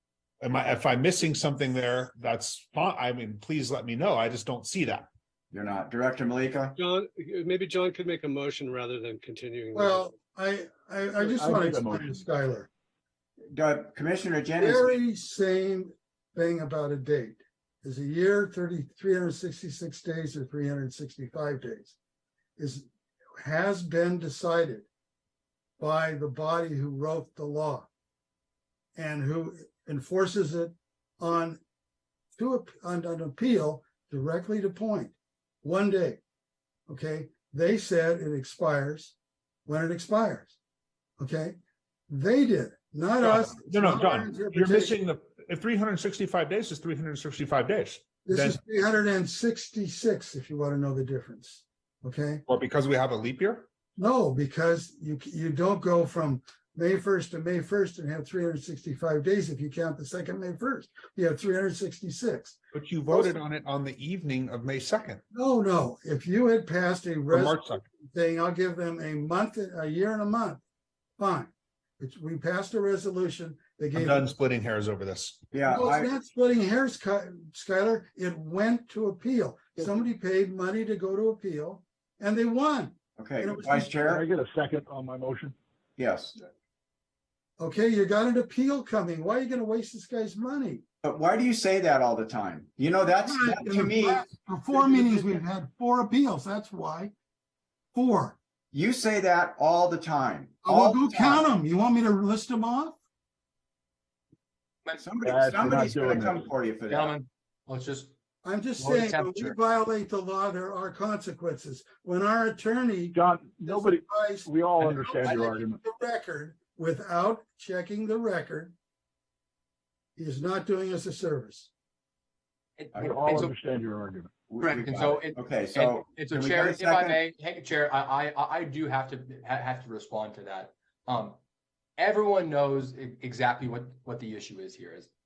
Am I, if I'm missing something there, that's fine. I mean, please let me know. I just don't see that. You're not. Director Malika? John, maybe John could make a motion rather than continuing. the- Well, I, I, I just I want to think I'm explain okay. to Skylar, Go- Commissioner Jennings, very same thing about a date. Is a year thirty, three hundred sixty-six days or three hundred sixty-five days? Is, has been decided by the body who wrote the law and who enforces it on to, a- on an appeal directly to point, one day. Okay, they said it expires when it expires. Okay, they did, not us. No, no, Not our John, you're interpretation. missing the, if three hundred and sixty-five days is three hundred and sixty-five days. This then- is three hundred and sixty-six, if you want to know the difference. Okay, Or because we have a leap year? no, because you, you don't go from May first to May first and have three hundred sixty-five days if you count the second May first. You have three hundred sixty-six. But you voted on it on the evening of May second, No, no, if you had passed a or res- March second. thing, I'll give them a month, a year and a month. Fine. It's, we passed a resolution. They I'm gave. done splitting hairs over this. yeah, No, it's I, not splitting hairs, Sky- Skylar. It went to appeal. Yeah. Somebody paid money to go to appeal and they won. okay, you know, it's Vice not- Can I Chair, get a second on my motion? yes. Okay, you got an appeal coming. Why are you gonna waste this guy's money? But why do you say that all the time? You know, that's, that to me, For four meetings, we've had four appeals. That's why. Four. you say that all the time. I will all go the time. count them. You want me to list them off? Somebody, Guys, we're not somebody's gonna doing come this. for you for that. Gentlemen, let's just, I'm just Lower saying, when we temperature. violate the law, there are consequences. When our attorney John, nobody, buys we all understand your argument. the record without checking the record, he is not doing us a service. it- I We it's all a- understand your argument. We- we correct, and got so it. it- Okay, and so it's a can we chair, get if a I second? may, hey, Chair, I, I- I, I do have to, ha- have to respond to that. Um, everyone knows e- exactly what, what the issue is here is.